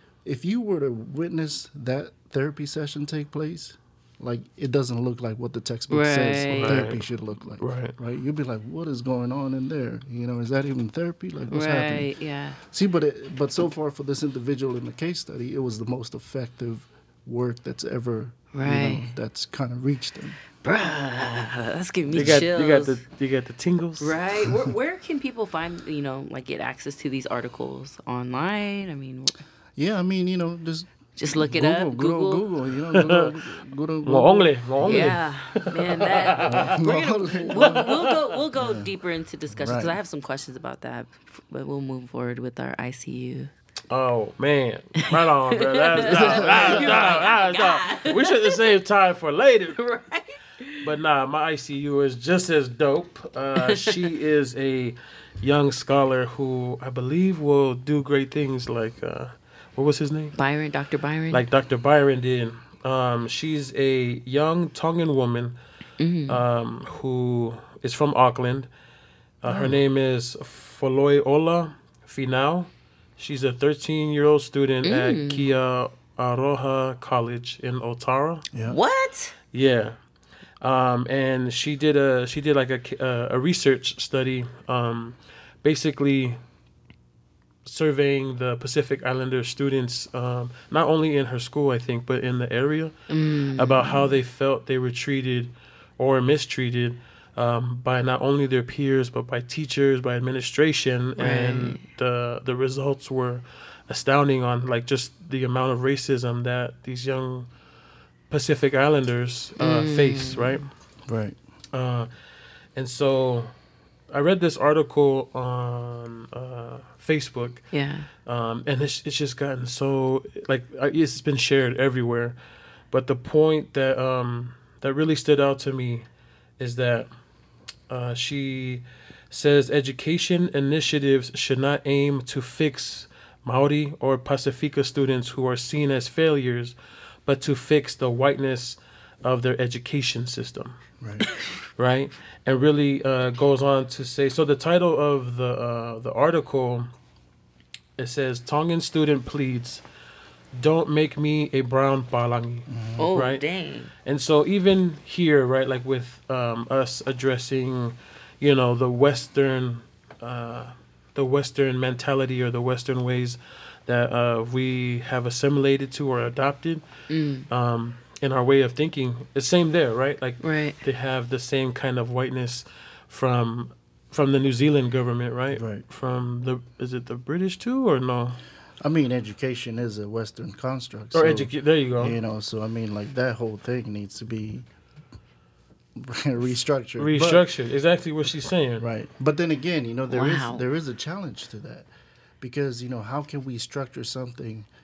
If you were to witness that therapy session take place, like it doesn't look like what the textbook says Right. therapy Right. should look like. Right. Right. You'd be like, what is going on in there? You know, is that even therapy? Like what's happening? right. Yeah. See, but it, but so far for this individual in the case study, it was the most effective work that's ever you know, that's kind of reached them. Bruh, that's giving me You got chills. you got the you got the tingles. Right. where, where can people find, you know, like get access to these articles online? I mean, Yeah, I mean, you know, just just look it Google, up. good old Google. Google, you know, good old, good old Google. Ng'ong'le, ng'ong'le. Yeah, man, that we're gonna we'll, we'll go we'll go deeper into discussion because Right. I have some questions about that, but we'll move forward with our ICU. Oh man, right on, bro. That's dope. That's dope. That's dope. We should have saved time for later. Right. But nah, my ICU is just as dope. Uh, she is a young scholar who I believe will do great things. Like, uh, what was his name? Byron, Dr. Byron. Like Dr. Byron did. Um, she's a young Tongan woman um, who is from Auckland. Uh, Her name is Foloi Ola Finau. She's a 13 year old student at Kia Aroha College in Otara. Yeah. what? Yeah. Um, and she did a she did like a ca- uh, a research study, um, basically surveying the Pacific Islander students, um, not only in her school, I think, but in the area, about how they felt they were treated or mistreated um, by not only their peers but by teachers, by administration, and the the results were astounding on like just the amount of racism that these young Pacific Islanders uh, face, right? Right. Uh, and so I read this article on uh, Facebook, Yeah. um, and it's, it's just gotten so like it's been shared everywhere. But the point that um, that really stood out to me is that uh, she says education initiatives should not aim to fix Maori or Pasifika students who are seen as failures, but to fix the whiteness of their education system. Right. right? And really uh, goes on to say so. The title of the uh, the article it says Tongan student pleads, "Don't make me a brown palangi." Oh, Right. dang. And so even here, right, like with um, us addressing, you know, the Western, uh, the Western mentality or the Western ways that uh, we have assimilated to or adopted um, in our way of thinking, it's same there, right? Like Right. they have the same kind of whiteness from from the New Zealand government, right? Right. From the is it the British too or no? I mean, education is a Western construct. Or so, educate? There you go. You know, so I mean, like that whole thing needs to be restructured. But- Restructured. exactly what she's saying. right. But then again, you know, there is Wow. there is a challenge to that because you know how can we structure something?